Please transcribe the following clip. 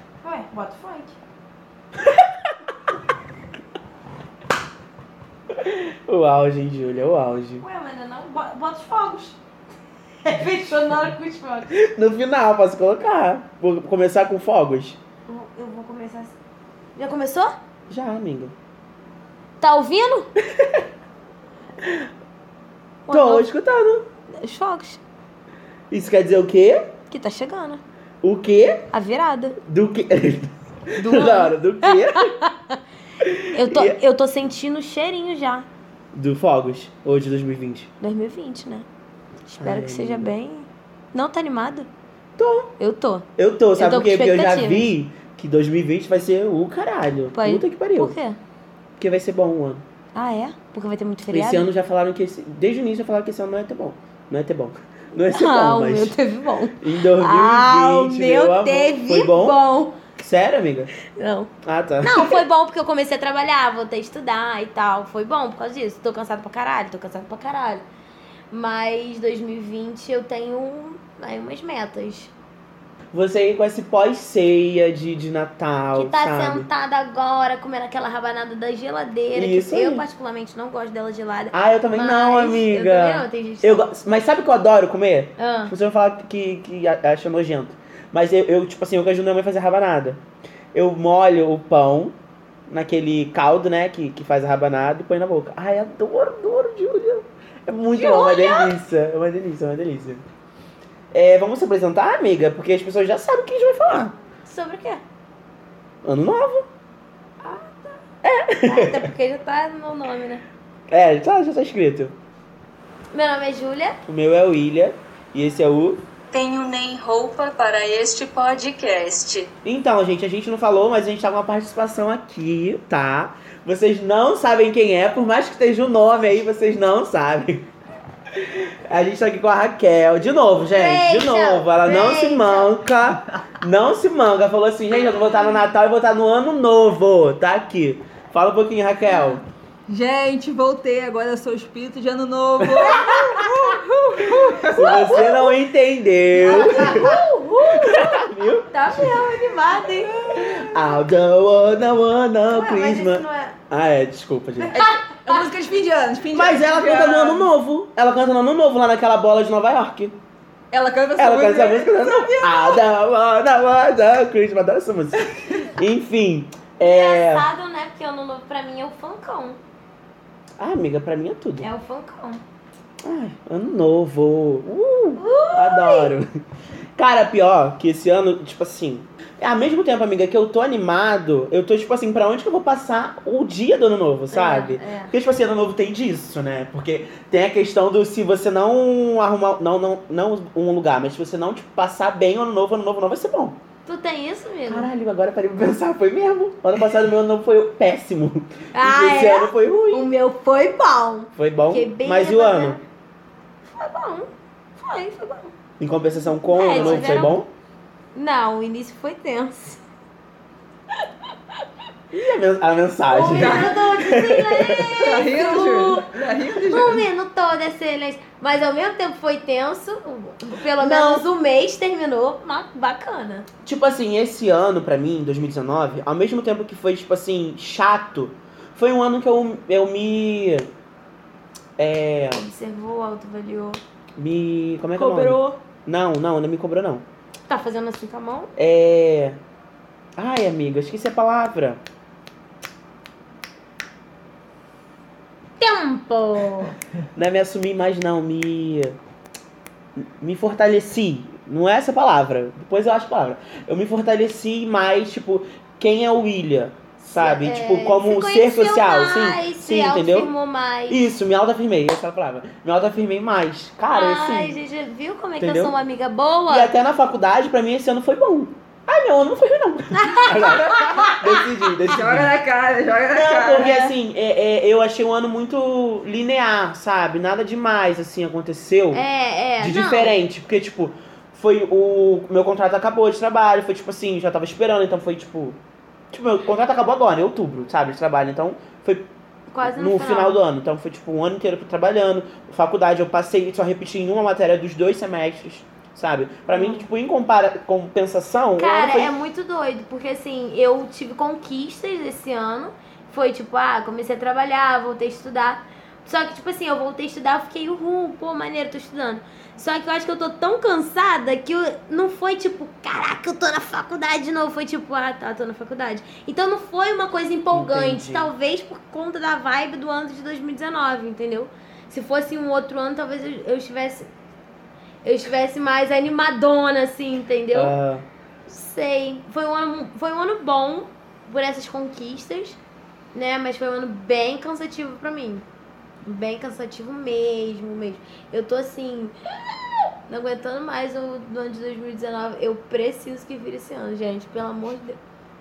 Ué, bota funk. O auge, hein, Júlia? O auge. Ué, mas ainda não. Bo- Bota os fogos. É fechou na hora com os fogos. No final, posso colocar. Vou começar com fogos? Eu, vou- eu vou começar assim. Já começou? Já, amiga. Tá ouvindo? Tô escutando. Os fogos. Isso quer dizer o quê? Que tá chegando. O quê? A virada. Do quê? Do Da ano. hora, do quê? Eu tô, eu tô sentindo o cheirinho já. do fogos, hoje 2020. 2020, né? Espero Ai, que seja amiga. bem. Não tá animado? Tô. Eu tô. Eu tô, sabe tô por quê? com Porque eu já vi expectativas. que 2020 vai ser o caralho. Vai. Puta que pariu. Por quê? Porque vai ser bom o ano. Ah, é? Porque vai ter muito feriado? Esse ano já falaram que esse- desde o início já falaram que esse ano não ia ter bom. Não ia ter bom. Não ia ser Ah, bom, o mas meu teve bom. em 2020, ah, o meu, meu amor, teve foi bom? bom. Sério, amiga? Não. Ah, tá. Não, foi bom porque eu comecei a trabalhar, voltei a estudar e tal. Foi bom por causa disso. Tô cansada pra caralho, tô cansada pra caralho. Mas 2020 eu tenho um, aí umas metas. Você aí com esse pós-ceia de, de Natal, que tá sabe? sentada agora, comendo aquela rabanada da geladeira. Isso que eu aí. particularmente não gosto dela gelada. Ah, eu também mas não, Eu amiga. também não, tem gente que- Eu go- mas sabe o que eu adoro comer? Ah, Você vai falar que, que a- acha nojento. Mas eu, eu, tipo assim, eu ajudo minha mãe a fazer rabanada. Eu molho o pão naquele caldo, né, que, que faz a rabanada e põe na boca. Ai, adoro, adoro, Júlia. É muito bom, é uma delícia. É uma delícia, é uma delícia. É, vamos se apresentar, amiga? Porque as pessoas já sabem o que a gente vai falar. sobre o quê? Ano novo. Ah, Até porque já tá no nome, né? É, já, já tá escrito. Meu nome é Júlia. O meu é o Ilha e esse é o... Tenho nem roupa para este podcast. Então, gente, a gente não falou, mas a gente tá com uma participação aqui, tá? Vocês não sabem quem é, por mais que esteja o nome aí, vocês não sabem. A gente tá aqui com a Raquel, de novo, gente, de Beijo, novo. Ela não se beijo. manca, não se manga. Falou assim, gente, eu vou estar no Natal e vou estar no Ano Novo, tá aqui. Fala um pouquinho, Raquel. Gente, voltei, agora eu sou espírito de ano novo. É Se você não entendeu, viu? Tá mesmo animada, hein? I don't wanna, wanna, Ué, mas isso Christmas. não é. Ah, é, desculpa, gente. É uma música de fim de ano, de fim de Mas ano, ela de fim de canta no ano novo. Ela canta no ano novo lá naquela bola de Nova York. Ela canta essa Ela canta essa música. música no ano novo. I don't wanna, wanna, Christmas. Adoro essa música. Enfim. É... Engraçado, né? Porque ano novo pra mim é o funkão. Ah, amiga, pra mim é tudo. É o funkão. Ai, ano novo. Uh, adoro. Cara, pior que esse ano, tipo assim. Ao mesmo tempo, amiga, que eu tô animado, eu tô tipo assim, pra onde que eu vou passar o dia do ano novo, sabe? É, Porque, tipo assim, ano novo tem disso, né? Porque tem a questão do se você não arrumar. Não, não, não um lugar, mas se você não tipo, passar bem o ano novo, ano novo não vai ser bom. é. Tu tem isso, amigo? Caralho, agora eu parei pra pensar, foi mesmo. Ano passado meu ano novo foi péssimo. Ah, e esse é? ano foi ruim. O meu foi bom. Foi bom. Fiquei bem Mas e o arrasada. ano? Foi bom. Foi, foi bom. Em compensação com o É, ano novo, foi tiveram- bom? Não, o início foi tenso. E a, men- a Um mensagem? minuto de silêncio. Tá rindo, Júlio? Tá rindo, Júlio? Um minuto todo é silêncio. Mas ao mesmo tempo foi tenso. Pelo Não. menos o mês terminou ma- bacana. Tipo assim, esse ano pra mim, 2019, ao mesmo tempo que foi, tipo assim, chato, foi um ano que eu, eu me. É. Observou, autoavaliou. Me. Como é que é o nome? Cooperou. Não, não, não me cobrou, não. Tá fazendo assim com a mão? É. Ai, amiga, esqueci a palavra. Tempo! Não é me assumir mais, não. Me. Me fortaleci. Não é essa palavra. Depois eu acho a palavra. Eu me fortaleci mais, tipo, quem é o William? Sabe? É, tipo, como se ser conheceu social, mais, sim. se Sim, entendeu? autoafirmou mais. Isso, me autoafirmei, essa é a palavra. Me autoafirmei mais. Cara, Ai, assim. gente, viu como é que Entendeu? eu sou uma amiga boa? E até na faculdade, pra mim, esse ano foi bom. Ah, meu ano não foi ruim, não. decidi, decidi. é Joga na cara, joga na Não, cara. né? porque assim, é- é, eu achei um ano muito linear, sabe? Nada demais, assim, aconteceu É, é. de não. diferente. Porque, tipo, foi o. Meu contrato acabou de trabalho, foi tipo assim, já tava esperando, então foi tipo. Tipo, meu contrato acabou agora, em outubro, sabe? De trabalho, então foi Quase no final do ano. Então foi tipo um ano inteiro trabalhando. Faculdade, eu passei, só repeti em uma matéria dos dois semestres, sabe? Pra mim, tipo, em compara compensação, o ano Cara, foi é muito doido, porque assim, eu tive conquistas esse ano. Foi tipo, ah, comecei a trabalhar, voltei a estudar. Só que, tipo assim, eu voltei a estudar, eu fiquei, uhul, pô, maneiro, tô estudando. Só que eu acho que eu tô tão cansada que eu, não foi tipo, caraca, eu tô na faculdade de novo. Foi tipo, ah, tá, tô na faculdade. Então não foi uma coisa empolgante, Entendi. talvez por conta da vibe do ano de 2019, entendeu? Se fosse um outro ano, talvez eu, eu estivesse. Eu estivesse mais animadona, assim, entendeu? ah, Sei. Foi um ano, foi um ano bom por essas conquistas, né? Mas foi um ano bem cansativo pra mim. Bem cansativo mesmo, mesmo. Eu tô assim, não aguentando mais o do ano de 2019. Eu preciso que vire esse ano, gente. Pelo amor de Deus.